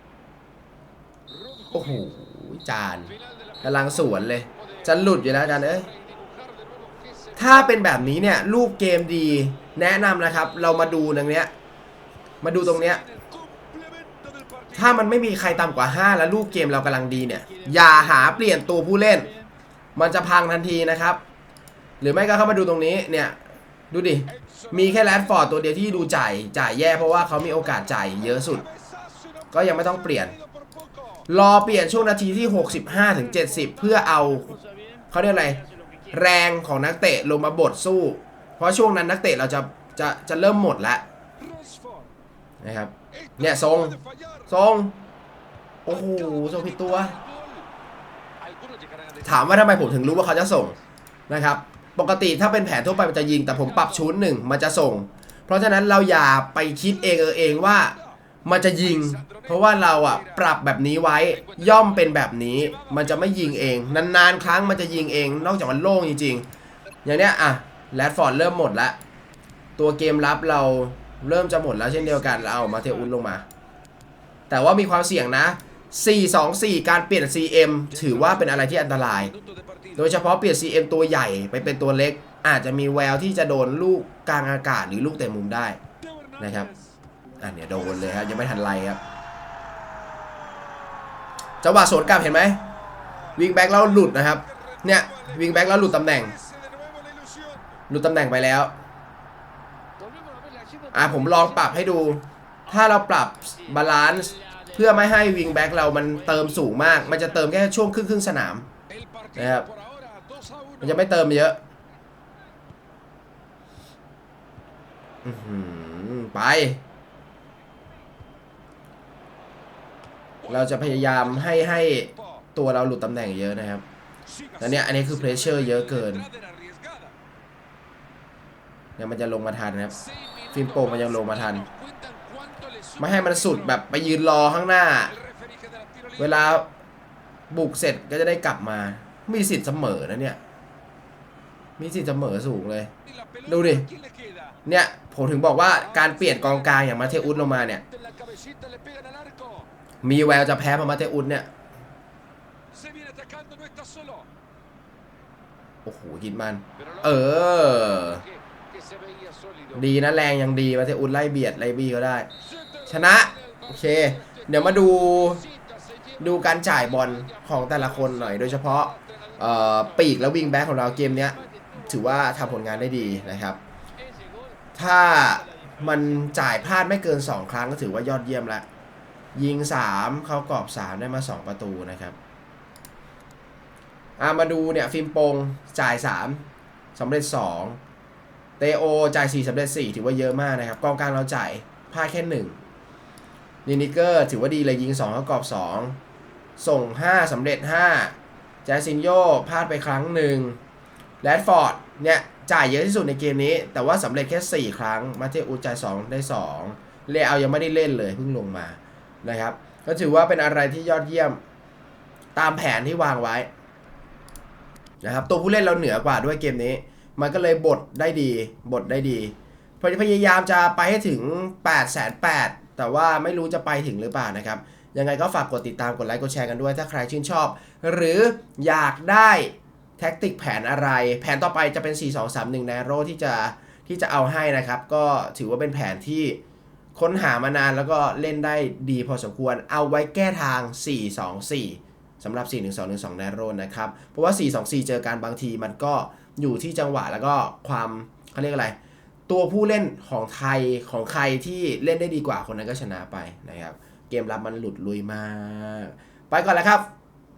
Rojo โอ้โห จาน final de la กำลังสวนเลย จะหลุดอยู่แล้วอาจารย์เอ้ย y dibujar de nuevo qué se ถ้าเป็นแบบนี้เนี่ย รูปเกมดี แนะนำนะครับ เรามาดูตรงเนี้ย มาดูตรงเนี้ย en el complemento del partido. ถ้ามันไม่มีใครต่ำกว่า 5 แล้วรูปเกมเรากำลังดีเนี่ย อย่าหาเปลี่ยนตัวผู้เล่น มันจะพังทันทีนะครับ หรือไม่ก็เข้ามาดูตรงนี้เนี่ย ดูดิ มีแค่แรดฟอร์ดตัวเดียวที่ดูจ่ายจ่ายแย่เพราะว่าเขามีโอกาสจ่ายเยอะสุด ก็ยังไม่ต้องเปลี่ยน รอเปลี่ยนช่วงนาทีที่ 65ถึง70 เพื่อเอาเขาเรียกอะไร แรงของนักเตะลงมาบดสู้ เพราะช่วงนั้นนักเตะเราจะจะจะเริ่มหมดแล้วนะครับ Esta Mira, son- puede fallar. ทรง โอ้โหทรงผิดตัว ถามว่าทำไมผมถึงรู้ว่าเขาจะส่งนะครับ ปกติถ้าเป็นแผนทั่วไปมันจะยิง แต่ผมปรับชุดหนึ่งมันจะส่ง เพราะฉะนั้นเราอย่าไปคิดเองเออเองว่ามันจะยิง เพราะว่าเราอะปรับแบบนี้ไว้ย่อมเป็นแบบนี้ มันจะไม่ยิงเอง นานๆ ครั้งมันจะยิงเอง นอกจากมันโล่งจริงๆ อย่างเนี้ยอะแรดฟอร์ดเริ่มหมดละตัวเกมรับเราเริ่มจะหมดแล้วเช่นเดียวกันเราเอามาเทอุนลงมา แต่ว่ามีความเสี่ยงนะ 4-2-4 การเปลี่ยน CM ถือว่าเป็นอะไรที่อันตราย โดยเฉพาะเปลี่ยน CM ตัวใหญ่ไปเป็นตัวเล็ก อาจจะมีแววที่จะโดนลูกกลางอากาศหรือลูกเตะมุมได้นะครับอะเนี่ยโดนเลยครับยังไม่ทันไรครับจังหวะสวนกลับเห็นไหมวิงแบ็กแล้วหลุดนะครับเนี่ยวิงแบ็กแล้วหลุดตำแหน่ง หลุดตำแหน่งไปแล้วอะผมลองปรับให้ดู ถ้าเราปรับบาลานซ์เพื่อไม่ให้วิงแบ็กเรามันเติมสูงมาก มันจะเติมแค่ช่วงครึ่งครึ่งสนาม El partido Mira. por ahora 2 a 1. มันจะไม่เติมเยอะอือหือไป เราจะพยายามให้ให้ตัวเราหลุดตำแหน่งเยอะนะครับแต่เนี่ยอันนี้คือเพรสเชอร์เยอะเกินเนี่ยมันจะลงมาทันนะครับ Seis Fin minutos Pong más. yang lo matan. Nos cuentan cuánto le suma ไม่ให้มันสุดแบบไปยืนรอข้างหน้า เวลาบุกเสร็จก็จะได้กลับมา มีสิทธิ์เสมอนะเนี่ย มีสิทธิ์เสมอสูงเลย Y la pelota, Lure. ¿a quién le queda? เนี่ยผมถึงบอกว่าการเปลี่ยนกองกลางอย่างมาเทอุสลงมาเนี่ย มีแววจะแพ้พอมาเทอุสเนี่ยโอ้โหกินมัน เออ ดีนะแรงยังดีมาเทอุสไล่เบียดไล่บี้เขาได้ ชนะ โอเค เดี๋ยวมาดูดูการจ่ายบอลของแต่ละคนหน่อยโดยเฉพาะปีกและวิงแบ็คของเราเกมเนี้ย ถือว่าทำผลงานได้ดีนะครับ ถ้ามันจ่ายพลาดไม่เกิน 2 ครั้งก็ถือว่ายอดเยี่ยมแล้วยิง 3 เข้ากรอบ 3 ได้มา 2 ประตูนะครับอามาดูเนี่ยฟิมโปงจ่าย 3สำเร็จ 2 เตโอจ่าย 4สำเร็จ 4 ถือว่าเยอะมากนะครับ กองกลางเราจ่ายพลาดแค่ 1 นินิเกอร์ถือว่าดีเลยยิง 2 เข้ากรอบ 2 ส่ง 5สำเร็จ 5 แจซินโยพลาดไปครั้งหนึ่ง แรดฟอร์ดเนี่ยจ่ายเยอะที่สุดในเกมนี้ แต่ว่าสำเร็จแค่ 4 ครั้ง มาเทอุสจ่าย2ได้ 2 เลเอายังไม่ได้เล่นเลยเพิ่งลงมานะครับ ก็ถือว่าเป็นอะไรที่ยอดเยี่ยมตามแผนที่วางไว้นะครับตัวผู้เล่นเราเหนือกว่าด้วยเกมนี้ มันก็เลยบทได้ดีบทได้ดีพยายามจะไปให้ถึง 8 8 0 0 0แต่ว่าไม่รู้จะไปถึงหรือเปล่านะครับ ยังไงก็ฝากกดติดตามกดไลค์กดแชร์กันด้วย ถ้าใครชื่นชอบ หรืออยากได้ แท็กติกแผนอะไร แผนต่อไปจะเป็น 4 2 3 1ในโรที่จะที่จะเอาให้นะครับ ก็ถือว่าเป็นแผนที่ค้นหามานานแล้วก็เล่นได้ดีพอสมควร เอาไว้แก้ทาง 4 2 4สำหรับ 4 1 2 1 2ในโรนะครับ เพราะว่า 4 2 4 เจอการบางทีมันก็อยู่ที่จังหวะแล้วก็ความเขาเรียกอะไร ตัวผู้เล่นของไทยของใครที่เล่นได้ดีกว่าคนนั้นก็ชนะไปนะครับ เกมรับมันหลุดลุยมาก ไปก่อนแล้วครับ